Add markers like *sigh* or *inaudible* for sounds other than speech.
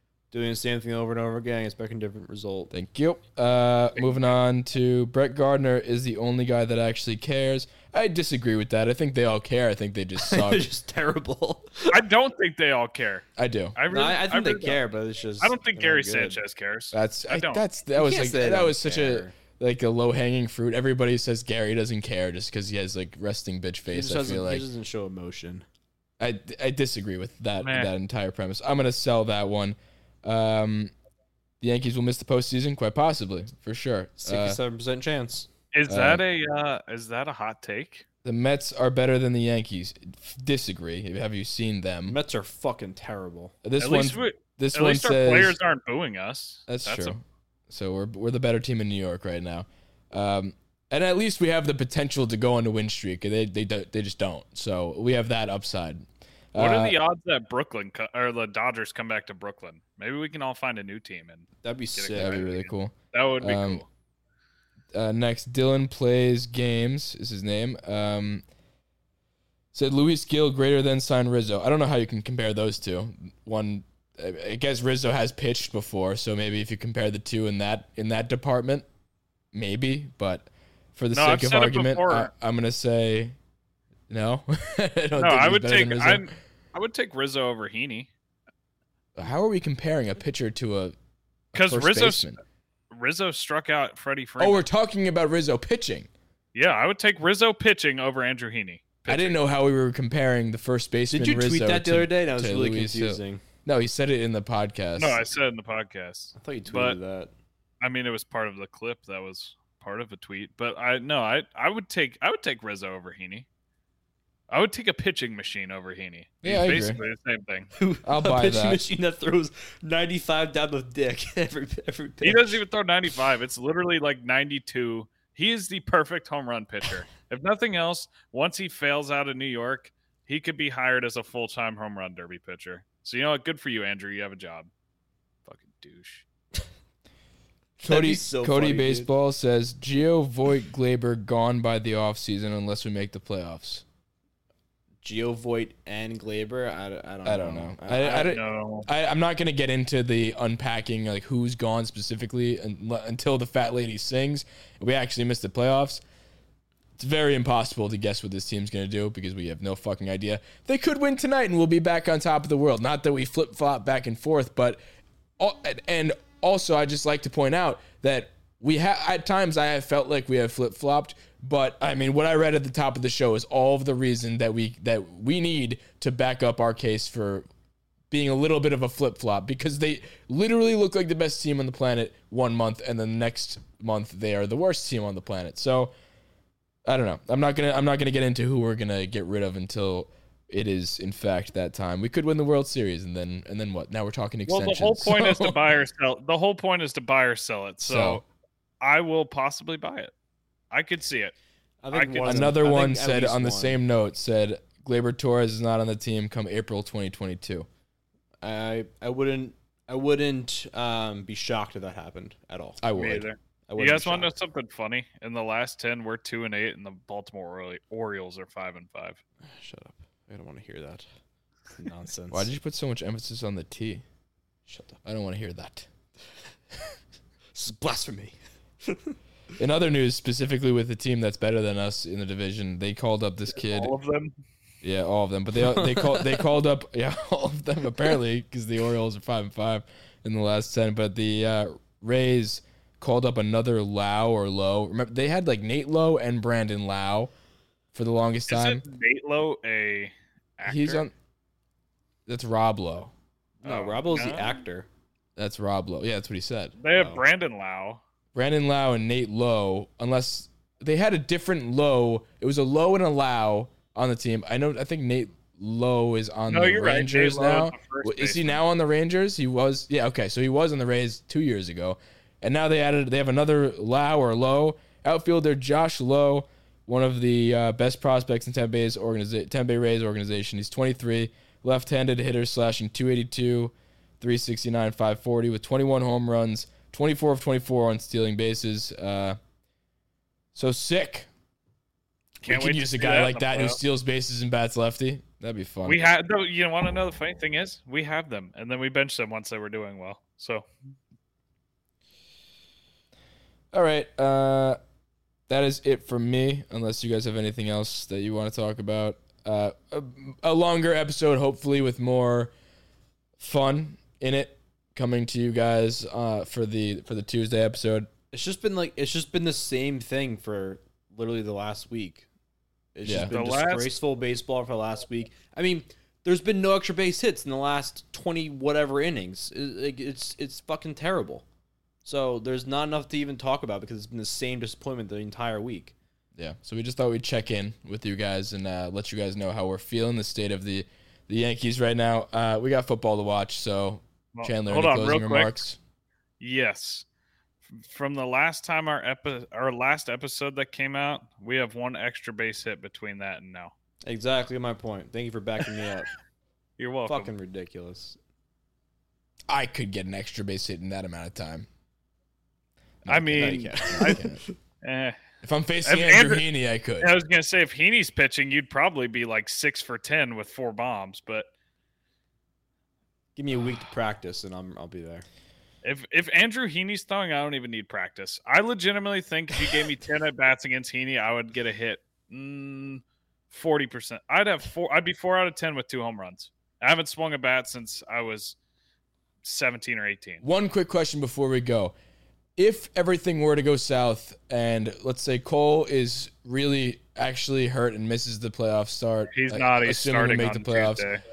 Doing the same thing over and over again, expecting a different result. Thank you. Uh, moving on to Brett Gardner is the only guy that actually cares. I disagree with that. I think they all care. I think they just *laughs* suck. They're just terrible. I don't think they all care. I do. I No, really, I, I think really they care, but it's just. I don't think Gary. Sanchez cares. That's I I don't. that's that was like that was such a like a low hanging fruit. Everybody says Gary doesn't care just because he has like resting bitch face. just, I doesn't, feel he doesn't show emotion. I, I disagree with that Meh. that entire premise. I'm gonna sell that one. Um, the Yankees will miss the postseason, quite possibly, for sure. Uh, Sixty-seven percent chance. Is Uh, that a uh, is that a hot take? the Mets are better than the Yankees. Disagree. Have you seen them? Mets are fucking terrible. This At one, least we, this at one least our says players aren't booing us. That's, a- true. so we're we're the better team in New York right now, um, and at least we have the potential to go on a win streak. They they don't- they just don't. So we have that upside. what Uh, are the odds that Brooklyn co- or the Dodgers come back to Brooklyn? Maybe we can all find a new team, and That'd be sick. That'd be really again. cool. that would be Um, cool. Uh, next, Dylan plays games is his name. Um, said Luis Gil greater than sign Rizzo. I don't know how you can compare those two. One, I guess Rizzo has pitched before, so maybe if you compare the two in that in that department, maybe. But for the No, I've sake of argument. I, I'm gonna say no. *laughs* I don't No, I would take I. I would take Rizzo over Heaney How are we comparing a pitcher to a, because Rizzo baseman? Rizzo struck out Freddie Freeman. Oh, we're talking about Rizzo pitching. yeah, I would take Rizzo pitching over Andrew Heaney. I didn't know how we were comparing the first baseman. Did you tweet Rizzo that the to- other day? That was really Luis Gil. confusing. No, he said it in the podcast. No, I said it in the podcast. I thought you tweeted But- that. I mean, it was part of the clip that was part of a tweet. But I no, I I would take I would take Rizzo over Heaney. I would take a pitching machine over Heaney. Yeah, I agree. basically the same thing. *laughs* I'll a buy a pitching that. machine that throws 95 down the dick *laughs* every every pitch. He doesn't even throw 95. It's literally like 92. He is the perfect home run pitcher. if nothing else, once he fails out of New York, he could be hired as a full time home run derby pitcher. So you know what? Good for you, Andrew. You have a job. Fucking douche. *laughs* Cody so Cody funny, dude. Baseball says Gio Voit Gleyber gone by the offseason unless we make the playoffs. Gio and Gleyber. I, don't- I don't. I don't know. I, I, don't- No. I, I'm not gonna get into the unpacking like who's gone specifically un- until the fat lady sings. We actually missed the playoffs. It's very impossible to guess what this team's gonna do because we have no fucking idea. They could win tonight and we'll be back on top of the world. Not that we flip flop back and forth, but al- and also I just like to point out that we have at times I have felt like we have flip flopped, but I mean what I read at the top of the show is all of the reason that we that we need to back up our case for being a little bit of a flip flop because they literally look like the best team on the planet one month and then the next month they are the worst team on the planet. So I don't know. I'm not gonna I'm not gonna get into who we're gonna get rid of until it is in fact that time. We could win the World Series and then and then what? Now we're talking Well, extensions. the whole point is to *laughs* buy or sell. The whole point is to buy or sell it. So, So- I will possibly buy it. I could see it. I I could- one Another I think one at said least on the one. same note said Gleyber Torres is not on the team come April 2022. I I wouldn't I wouldn't um, be shocked if that happened at all. I Me would. either. I You wouldn't guys be want to know shocked. something funny? In the last ten, we're two and eight, and the Baltimore Ori- Orioles are five and five. *sighs* Shut up! I don't want to hear that *laughs* nonsense. Why did you put so much emphasis on the T? shut up? I don't want to hear that. *laughs* This is blasphemy. *laughs* In other news, specifically with the team that's better than us in the division, they called up this kid. All of them. Yeah, all of them. But they they called they called up *laughs* yeah all of them apparently because the Orioles are five and five in the last ten. But the uh, Rays called up another Lau or Low. Remember they had like Nate Lowe and Brandon Lowe for the longest time. Isn't Nate Lowe a actor? He's on. That's Rob Lowe. No, Oh, Robbo's no. the actor. That's Rob Lowe. Yeah, that's what he said. They have Oh. Brandon Lowe. Brandon Lowe and Nate Lowe, unless they had a different Lowe. It was a Lowe and a Lau on the team. I know. I think Nate Lowe is on No, the right. Rangers Lowe now. the first Well, Is he now on the Rangers? He was. Yeah. Okay. So he was on the Rays two years ago, and now they added. They have another Lau or Lowe outfielder, Josh Lowe, one of the uh, best prospects in Tampa Bay's organiza- Tampa Bay Rays organization. He's 23, left-handed hitter, slashing 282, 369, 540 with 21 home runs, 24 of 24 on stealing bases. Uh, so sick. Can't we can use a guy that like that who steals bases and bats lefty. That'd be fun. We had though. You want to know the funny thing is, we have them, and then we bench them once they were doing well. So All right. Uh, that is it from me. Unless you guys have anything else that you want to talk about. Uh, a, a longer episode, hopefully, with more fun in it, coming to you guys uh, for the for the Tuesday episode. It's just been like it's just been the same thing for literally the last week. It's Yeah. just been The last- disgraceful baseball for the last week. I mean, there's been no extra base hits in the last twenty whatever innings. It- it- it's it's fucking terrible. So there's not enough to even talk about because it's been the same disappointment the entire week. Yeah. So we just thought we'd check in with you guys and uh, let you guys know how we're feeling, the state of the the Yankees right now. Uh, we got football to watch, so well, Chandler, hold any on, closing real quick. remarks? Yes. From the last time our epi- our last episode that came out, we have one extra base hit between that and now. Exactly my point. Thank you for backing me up. *laughs* You're welcome. fucking ridiculous. I could get an extra base hit in that amount of time. I No, you mean, can't. I I, can't. *laughs* eh. If I'm facing If Andrew Andrew- Heaney, I could. I was gonna say if Heaney's pitching, you'd probably be like six for ten with four bombs. But Give me a week to practice and I'm I'll be there. if if Andrew Heaney's throwing, I don't even need practice. I legitimately think if you gave me ten *laughs* at bats against Heaney, I would get a hit. Mm, Forty percent. I'd have four. I'd be four out of ten with two home runs. I haven't swung a bat since I was seventeen or eighteen. One quick question before we go. If everything were to go south and let's say Cole is really actually hurt and misses the playoff start, He's like, not. He's assuming starting on make the playoffs. Tuesday.